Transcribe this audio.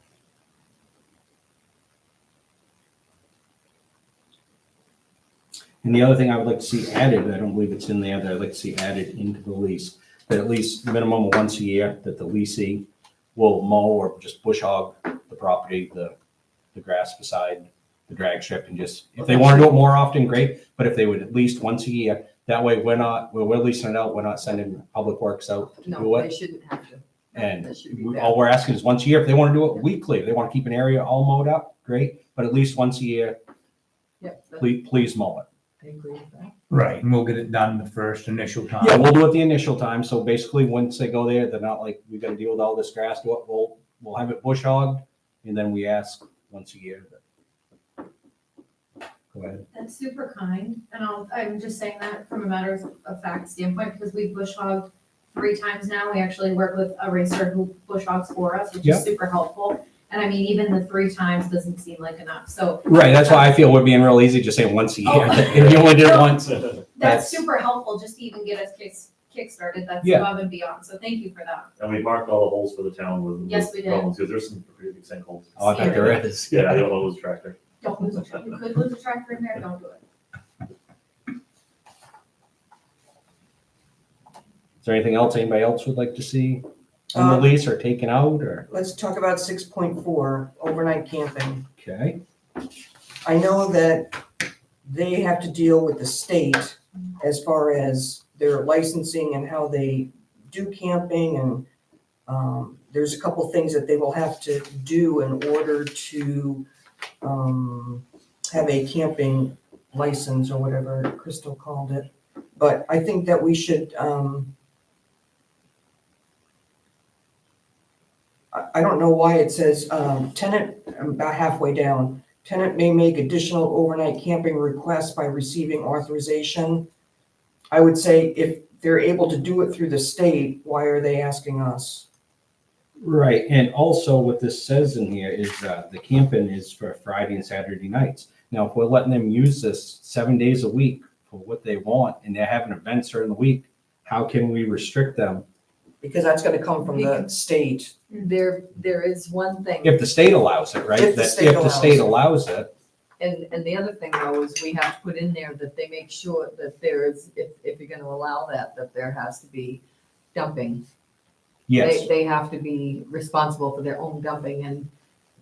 And the other thing I would like to see added, I don't believe it's in there, that I'd like to see added into the lease, that at least minimum of once a year, that the leasing will mow or just bush hog the property, the, the grass beside the drag strip and just, if they want to do it more often, great, but if they would at least once a year, that way we're not, we're, we're leasing it out, we're not sending public works out to do No, it. they shouldn't have to. And That should be we- bad. all we're asking is once a year, if they want to do it weekly, if they want to keep an area all mowed up, great, but at least once a year, Yep, that- please, please mow it. I agree with that. Right, and we'll get it done the first initial time. Yeah, Uh, we'll do it the initial time, so basically, once they go there, they're not like, we gotta deal with all this grass, do it, we'll, we'll have it bush hogged, and then we ask once a year. that- Go ahead. That's super kind, and I'll, I'm just saying that from a matter of- of fact standpoint, because we've bush hogged three times now, we actually work with a racer who bush hogs for us, which Yeah. is super helpful. And I mean, even the three times doesn't seem like enough, so Right, that's why I feel we're being real easy, just saying once a year, Oh. if you only did it once, And that's That's- super helpful, just to even get us kick, kickstarted, that's Yeah. above and beyond, so thank you for that. we marked all the holes for the town with. Yes, we did. Because there's some pretty big sinkholes. oh, I bet there is. Yeah, I don't know those tractor. Don't lose a tractor, you could lose a tractor in there, don't do it. Is there anything else anybody else would like to see in the Um, lease or taken out, or, Let's talk about six point four, overnight camping. okay? I know that they have to deal with the state as far as their licensing and how they do camping and um, there's a couple things that they will have to do in order to um, have a camping license or whatever Crystal called it. But I think that we should, um, I, I don't know why it says, um, tenant, I'm about halfway down. Tenant may make additional overnight camping requests by receiving authorization. I would say if they're able to do it through the state, why are they asking us? Right, and also what this says in here is uh, the camping is for Friday and Saturday nights. Now, if we're letting them use this seven days a week for what they want, and they're having events during the week, how can we restrict them Because that's gonna come from the state. There, there is one thing. if the state allows it, right? If the That- state If the state allows it, And, and the other thing though is we have to put in there that they make sure that there is, if, if you're gonna allow that, that there has to be dumping. They- yes, They have to be responsible for their own dumping and